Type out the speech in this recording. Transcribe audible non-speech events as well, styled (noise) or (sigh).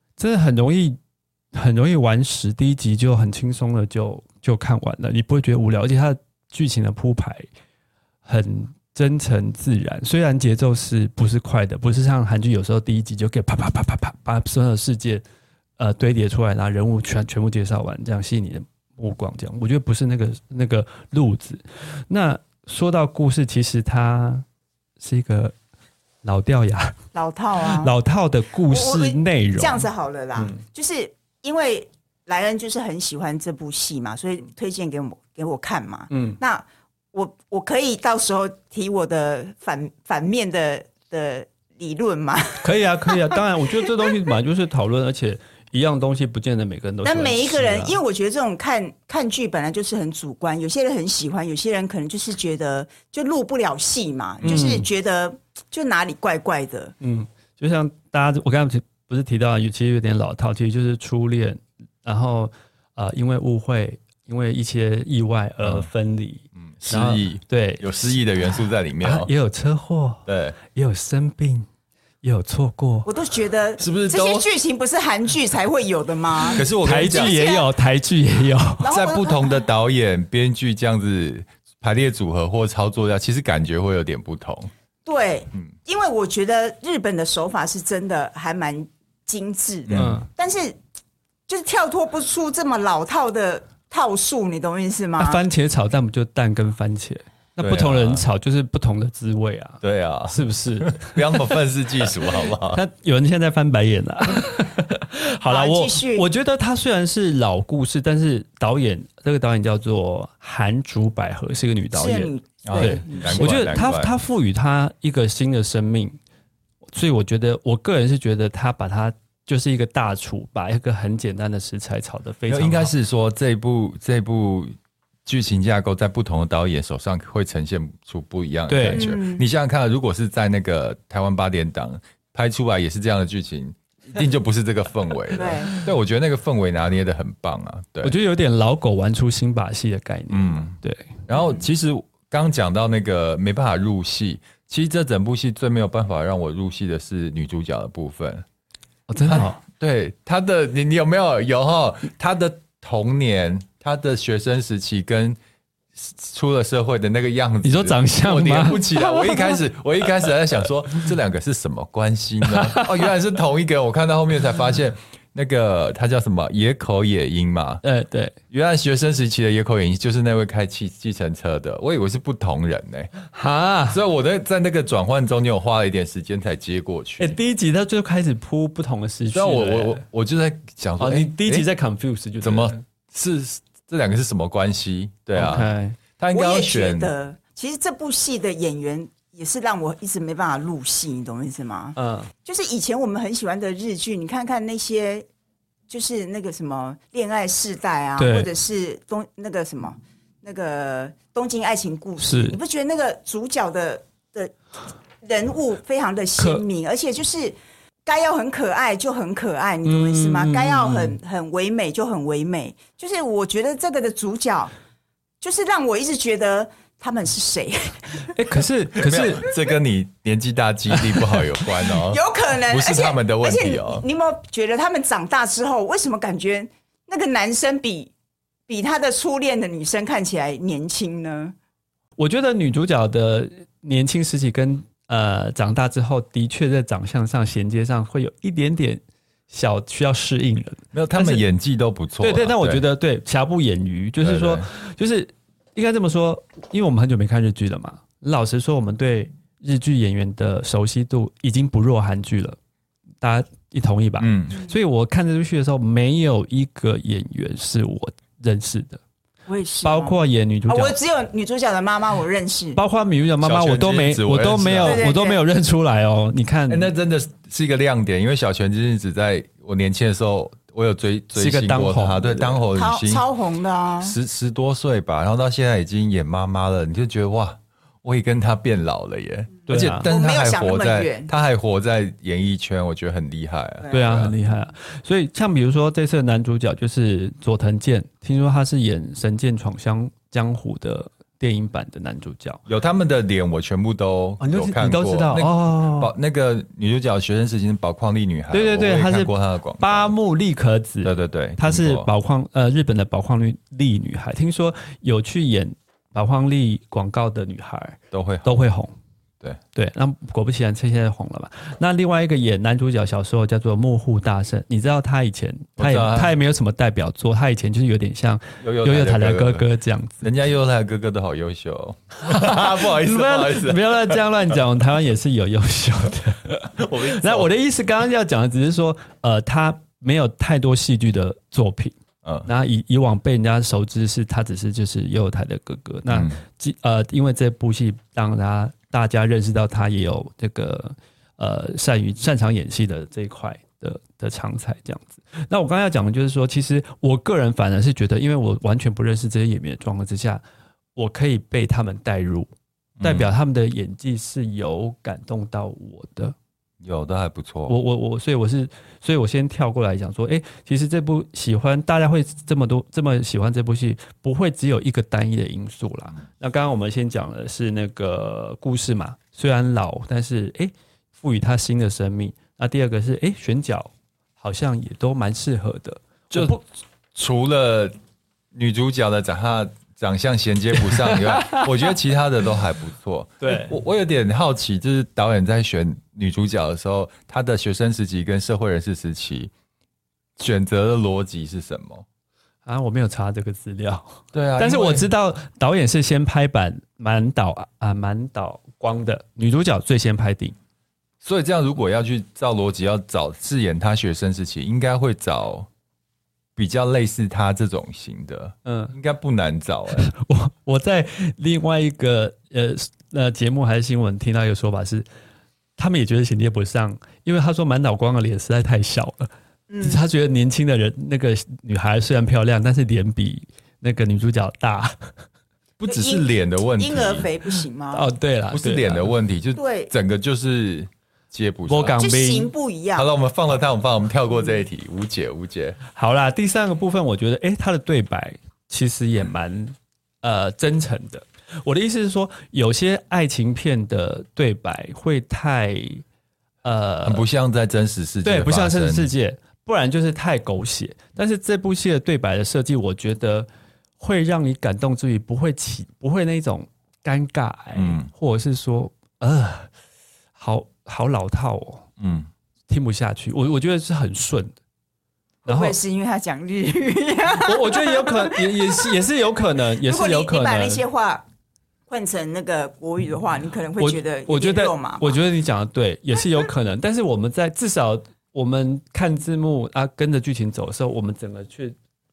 真的很容易，很容易玩死，第一集就很轻松的就就看完了，你不会觉得无聊，而且它的剧情的铺排很真诚自然，虽然节奏是不是快的，不是像韩剧有时候第一集就可以啪啪啪啪啪把所有世界呃堆叠出来，然后人物全全部介绍完，这样吸引你的目光，这样我觉得不是那个那个路子。那说到故事，其实它是一个老掉牙、老套啊，老套的故事内容，啊这样子好了啦，嗯就是因为莱恩就是很喜欢这部戏嘛，所以推荐给我给我看嘛。嗯嗯，那我我可以到时候提我的反反面的的理论嘛？可以啊，可以啊。当然，我觉得这东西本来就是讨论，而且一样东西不见得每个人都喜但欢每一个吃啊人，因为我觉得这种看看剧本来就是很主观，有些人很喜欢，有些人可能就是觉得就录不了戏嘛，嗯就是觉得就哪里怪怪的。嗯，就像大家，我刚才不是提到，其实有点老套，其实就是初恋，然后呃，因为误会，因为一些意外而分离，嗯，失然后忆对，有失忆的元素在里面啊哦。也有车祸，对，也有生病，也有错过，我都觉得是不是这些都剧情不是韩剧才会有的吗？可是我跟台你剧讲也有，台剧也有，然后在我不同的导演、编剧这样子排列组合或操作下，其实感觉会有点不同。对，嗯因为我觉得日本的手法是真的还蛮精致的，嗯，但是就是跳脱不出这么老套的套数，你懂我意思吗？啊那番茄炒蛋不就蛋跟番茄？那对啊不同人炒就是不同的滋味啊，对啊，是不是？不要那么愤世嫉俗，好不好？ (laughs) 那有人现在翻白眼了、 (laughs) 好了，好我继续我觉得他虽然是老故事，但是导演这个导演叫做韩竹百合，是一个女导是演。女对哎难怪我觉得他难怪他赋予他一个新的生命，所以我觉得我个人是觉得他把他就是一个大厨，把一个很简单的食材炒得非没有常应该好是说这部这部剧情架构在不同的导演手上会呈现出不一样的对感觉。嗯你想想看，如果是在那个台湾八点档拍出来也是这样的剧情，一定就不是这个氛围了。 (laughs) 对对，我觉得那个氛围拿捏的很棒啊。对，我觉得有点老狗玩出新把戏的概念。嗯嗯，对，然后其实刚讲到那个没办法入戏，其实这整部戏最没有办法让我入戏的是女主角的部分。哦，真的哦、对她的，你你有没有有哈？她的童年，她的学生时期跟出了社会的那个样子，你说长相吗我连不起来。我一开始，我一开始还在想说这两个是什么关系呢？ (laughs) 哦，原来是同一个人。我看到后面才发现，那个他叫什么野口野樱嘛。 (laughs) 呃，对，原来学生时期的野口野樱就是那位开汽计程车的，我以为是不同人呢、 (laughs) 哈，所以我在在那个转换中间，我花了一点时间才接过去。 (laughs) 哎、第一集他就开始铺不同的时序所以啊我了。我我哎我就在想说，哦，哎你第一集哎在 confuse 就对了怎么是这两个是什么关系？对啊 OK 他应我该要也觉选得，其实这部戏的演员也是让我一直没办法入戏，你懂我意思吗？嗯，就是以前我们很喜欢的日剧，你看看那些，就是那个什么《恋爱世代》啊，对或者是东那个什么那个《东京爱情故事》，是你不觉得那个主角的的人物非常的鲜明，而且就是。该要很可爱就很可爱，你懂我意思吗？嗯该要很很唯美就很唯美，就是我觉得这个的主角，就是让我一直觉得他们是谁， (laughs) 哎、可是可 (laughs) 没是有这跟你年纪大、记忆力不好有关哦。 (laughs) 有可能不是而且他们的问题哦而且你你有没有觉得他们长大之后，为什么感觉那个男生比比他的初恋的女生看起来年轻呢？我觉得女主角的年轻时期跟呃长大之后，的确在长相上衔接上会有一点点小需要适应的。没有，他们演技都不错啊啦。对对，但我觉得对瑕不掩瑜，就是说，就是应该这么说，因为我们很久没看日剧了嘛。老实说，我们对日剧演员的熟悉度已经不弱韩剧了，大家一同意吧？嗯，所以我看这部剧的时候，没有一个演员是我认识的，我也是包、括演女主啊，角我只有女主角的妈妈我认识，包括米云的妈妈，小我泉都今没日子，我我都认识没有啊对，对我都没有认出来哦。你看哎，，那真的是一个亮点，因为小泉今日子在我年轻的时候，我有追是追一个星过当她，红对，当红超女星，超红的啊，十十多岁吧，然后到现在已经演妈妈了，你就觉得哇，我也跟她变老了耶。对而啊且，但是我没她有还想那活么在远，她还活在演艺圈，我觉得很厉害啊。对啊，很厉害啊。所以像比如说这次的男主角就是佐藤健，听说他是演《神剑闯江江湖》的电影版的男主角。有他们的脸，我全部都哦，你都有知看你过。都知道那个哦。宝那个女主角学生时期是宝矿力女孩，对对对我也她是看过她的广告八木利可子，对对对，她是听过宝矿嗯呃日本的宝矿力力女孩，听说有去演宝矿力广告的女孩都会都会红。对对，那果不其然，现在红了嘛。那另外一个演男主角小时候叫做木户大圣，你知道他以前我他也知道他他也没有什么代表作，他以前就是有点像悠悠悠台台的哥哥，哥这样 (laughs) 子。人家悠悠台的哥哥都好优秀 (laughs) 哦，不好意思你不不要好意思不，要乱这样乱讲，我们台湾也是有优秀 (laughs) 的。我们那我的意思，刚刚要讲的只是说，呃，他没有太多戏剧的作品。嗯那以以往被人家熟知是他只是就是悠悠台的哥哥。那、嗯既呃，因为这部戏让他大家认识到他也有这个呃善于擅长演戏的这一块的的长才这样子。那我刚才要讲的就是说，其实我个人反而是觉得，因为我完全不认识这些演员的状况之下，我可以被他们带入，嗯代表他们的演技是有感动到我的。有的还不错，我我我，所以我是，所以我先跳过来讲说，哎、其实这部喜欢大家会这么多这么喜欢这部戏，不会只有一个单一的因素啦。嗯那刚刚我们先讲的是那个故事嘛，虽然老，但是哎，诶赋、予它新的生命。那第二个是哎、诶选角好像也都蛮适合的，就我不除了女主角的长她长相衔接不上以外， (laughs) 我觉得其他的都还不错。对我我有点好奇，就是导演在选女主角的时候，她的学生时期跟社会人士时期选择的逻辑是什么？啊，我没有查这个资料，对啊但是因为我知道导演是先拍版满岛啊满岛光的，女主角最先拍定。所以这样如果要去照逻辑，要找饰演她学生时期，应该会找比较类似她这种型的，嗯，应该不难找、欸。 (laughs) 我我在另外一个呃呃节目还是新闻听到一个说法是，他们也觉得衔接不上，因为他说满脑光的脸实在太小了，嗯他觉得年轻的人那个女孩虽然漂亮，但是脸比那个女主角大。不只是脸的问题婴，儿肥不行吗？哦，对了，不是脸的问题，就对整个就是接不我港上。就型兵。不一好样。了，我们放了它，我们放，我们跳过这一题，无解无解。好啦，第三个部分我觉得，哎、他的对白其实也蛮呃真诚的。我的意思是说，有些爱情片的对白会太呃很不像在真实世界，对，不像真实世。界，不然就是太狗血。但是这部戏的对白的设计，我觉得会让你感动之余，不会起，不会那种尴尬、欸，嗯或者是说，呃，好好老套哦，嗯，听不下去。我我觉得是很顺的。会然不后会是因为他讲日语？我我觉得也有可能，也也是也是有可能，也如果是你有可你把那能。些话换成那个国语的话，你可能会我嗯觉得我觉得肉麻吧。我觉得你讲的对，也是有可能。但是我们在至少我们看字幕啊，跟着剧情走的时候，我们整个去